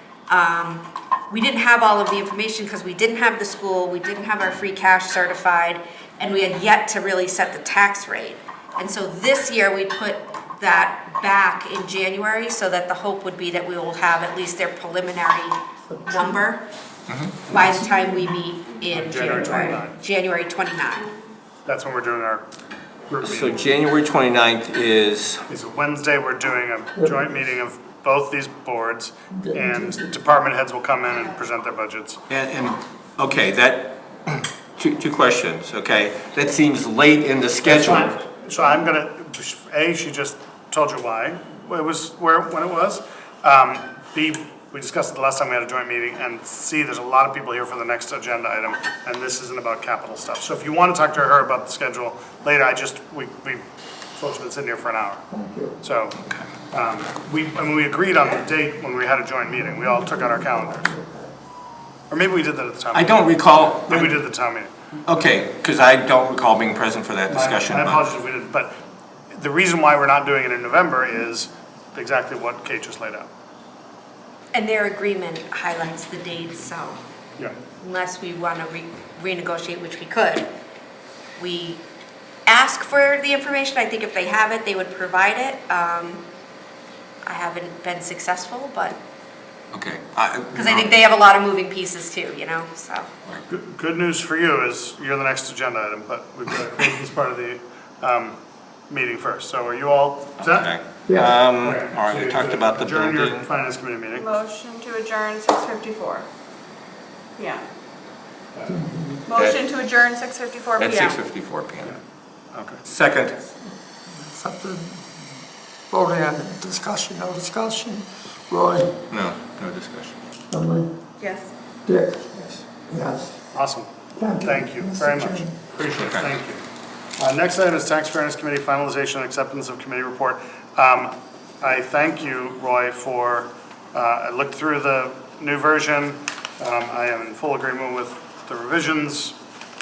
um, we didn't have all of the information because we didn't have the school, we didn't have our free cash certified, and we had yet to really set the tax rate. And so this year, we put that back in January so that the hope would be that we will have at least their preliminary number by the time we meet in January January, 29. January 29. That's when we're doing our group so meeting. January 29th is, It's Wednesday, we're doing a joint meeting of both these boards, and department heads will come in and present their budgets. and, and, okay, that, two, two questions, okay? That seems late in the schedule. So I'm gonna, A, she just told you why, it was, where, when it was. Um, B, we discussed it the last time we had a joint meeting, and C, there's a lot of people here for the next agenda item, and this isn't about capital stuff. So if you wanna talk to her about the schedule later, I just, we, we posted this in here for an hour. So, um, we, I mean, we agreed on the date when we had a joint meeting, we all took out our calendars. Or maybe we did that at the time. I don't recall, Maybe we did the town meeting. okay, because I don't recall being present for that discussion, I but, apologize if we didn't, but the reason why we're not doing it in November is exactly what Kate just laid out. And their agreement highlights the dates, so Yeah. unless we want to renegotiate, which we could, we ask for the information. I think if they have it, they would provide it. Um, I haven't been successful, but, okay. because I think they have a lot of moving pieces too, you know, so. Uh, Good, good news for you is you're the next agenda item, but we've got to close this part of the, um, meeting first. So are you all set? Um, all right, we talked about the Adjourn your building. finance committee meeting. Motion to adjourn six fifty-four. Yeah. Motion to adjourn six fifty-four At PM. 6:54 PM. Okay. Second. Something, voting on it, discussion, no discussion. Roy, No, no discussion. Emily, Yes. Dick? Yes. Awesome. Thank you, Thank you Mr. very much. Chairman. Appreciate it, Okay. thank you. Uh, Next item is Tax Fairness Committee Finalization and Acceptance of Committee Report. Um, I thank you, Roy, for, uh, I looked through the new version. Um, I am in full agreement with the revisions,